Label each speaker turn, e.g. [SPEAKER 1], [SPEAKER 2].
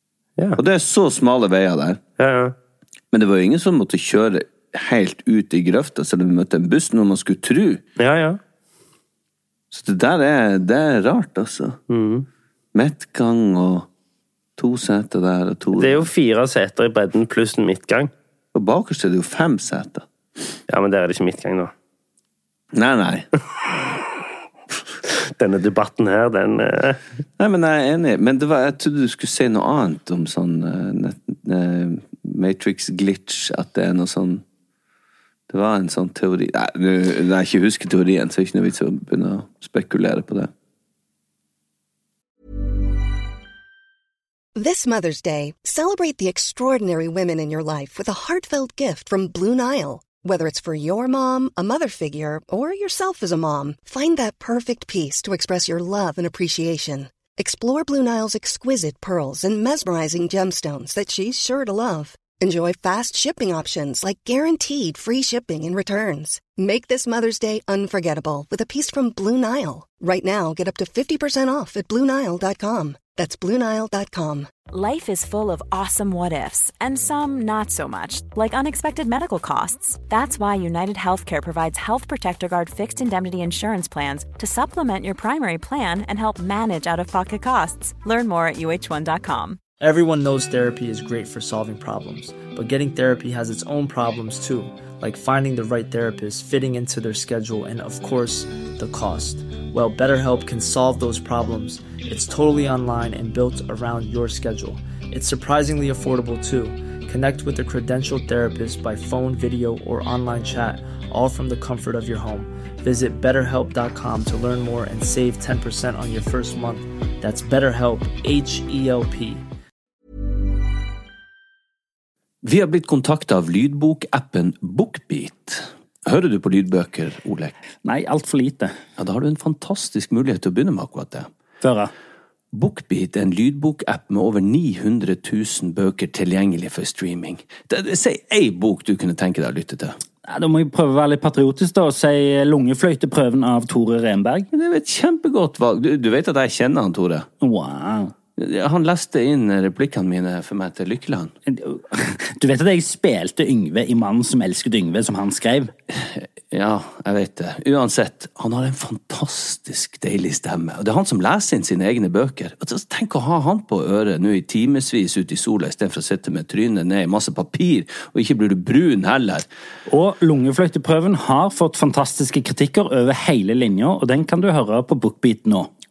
[SPEAKER 1] Ja.
[SPEAKER 2] Og det er så smale veier der.
[SPEAKER 1] ja, ja.
[SPEAKER 2] Men det var jo ingen som måtte kjøre helt ut i grøfta selv om vi møtte en buss, noe man skulle tro.
[SPEAKER 1] ja, ja.
[SPEAKER 2] Så det der er, det er rart, altså.
[SPEAKER 1] Mm.
[SPEAKER 2] Midtgang og to seter der og to
[SPEAKER 1] Det er jo fire seter i bredden pluss en midtgang.
[SPEAKER 2] Og bakerst er det jo fem seter.
[SPEAKER 1] Ja, men der er det ikke midtgang, da.
[SPEAKER 2] Nei, nei.
[SPEAKER 1] Denne debatten her, den eh,
[SPEAKER 2] nei men jeg er enig. Men det var, jeg trodde du skulle si noe annet om sånn eh, net- eh, Matrix glitch, at det er noe sånn Det var en sånn teori Nei, nå- når jeg ikke husker teorien, så er det ikke noe vits i å begynne å spekulere på det.
[SPEAKER 3] This Mother's Day, celebrate the extraordinary women in your life with a heartfelt gift from Blue Nile. Whether it's for your mom, a mother figure, or yourself as a mom, find that perfect piece to express your love and appreciation. Explore Blue Nile's exquisite pearls and mesmerizing gemstones that she's sure to love. Enjoy fast shipping options like guaranteed free shipping and returns. Make this Mother's Day unforgettable with a piece from Blue Nile. Right now, get up to 50% off at BlueNile.com. That's BlueNile.com.
[SPEAKER 4] Life is full of awesome what ifs and some not so much, like unexpected medical costs. That's why United Healthcare provides Health Protector Guard fixed indemnity insurance plans to supplement your primary plan and help manage out of pocket costs. Learn more at uh1.com.
[SPEAKER 5] Everyone knows therapy is great for solving problems, but getting therapy has its own problems too, like finding the right therapist, fitting into their schedule, and of course, the cost. Well, BetterHelp can solve those problems. It's totally online and built around your schedule. It's surprisingly affordable too. Connect with a credentialed therapist by phone, video, or online chat, all from the comfort of your home. Visit betterhelp.com to learn more and save 10% on your first month. That's BetterHelp, H E L P.
[SPEAKER 2] Vi har blitt kontakta av lydbokappen Bookbeat. Hører du på lydbøker, Olek?
[SPEAKER 6] Nei, altfor lite.
[SPEAKER 2] Ja, Da har du en fantastisk mulighet til å begynne med akkurat det.
[SPEAKER 6] Før
[SPEAKER 2] Bookbeat er en lydbokapp med over 900 000 bøker tilgjengelig for streaming. Det- det- Si ei bok du kunne tenke deg å lytte til.
[SPEAKER 6] Ja, Da må jeg prøve å være litt patriotisk da, og si eh, lungefløyteprøven av Tore Renberg.
[SPEAKER 2] Det er et kjempegodt valg. Du, du vet at jeg kjenner han, Tore?
[SPEAKER 6] Wow.
[SPEAKER 2] Han leste inn replikkene mine for meg til Lykkeland.
[SPEAKER 6] Du vet at jeg spilte Yngve i Mannen som elsket Yngve, som han skrev?
[SPEAKER 2] Ja, jeg vet det. Uansett, han har en fantastisk deilig stemme. Og det er han som leser inn sine egne bøker. Altså, tenk å ha han på øret nå i timevis ute i sola istedenfor å sitte med trynet ned i masse papir, og ikke blir du brun heller.
[SPEAKER 6] Og lungefløyteprøven har fått fantastiske kritikker over hele linja, og den kan du høre på Bookbeat nå.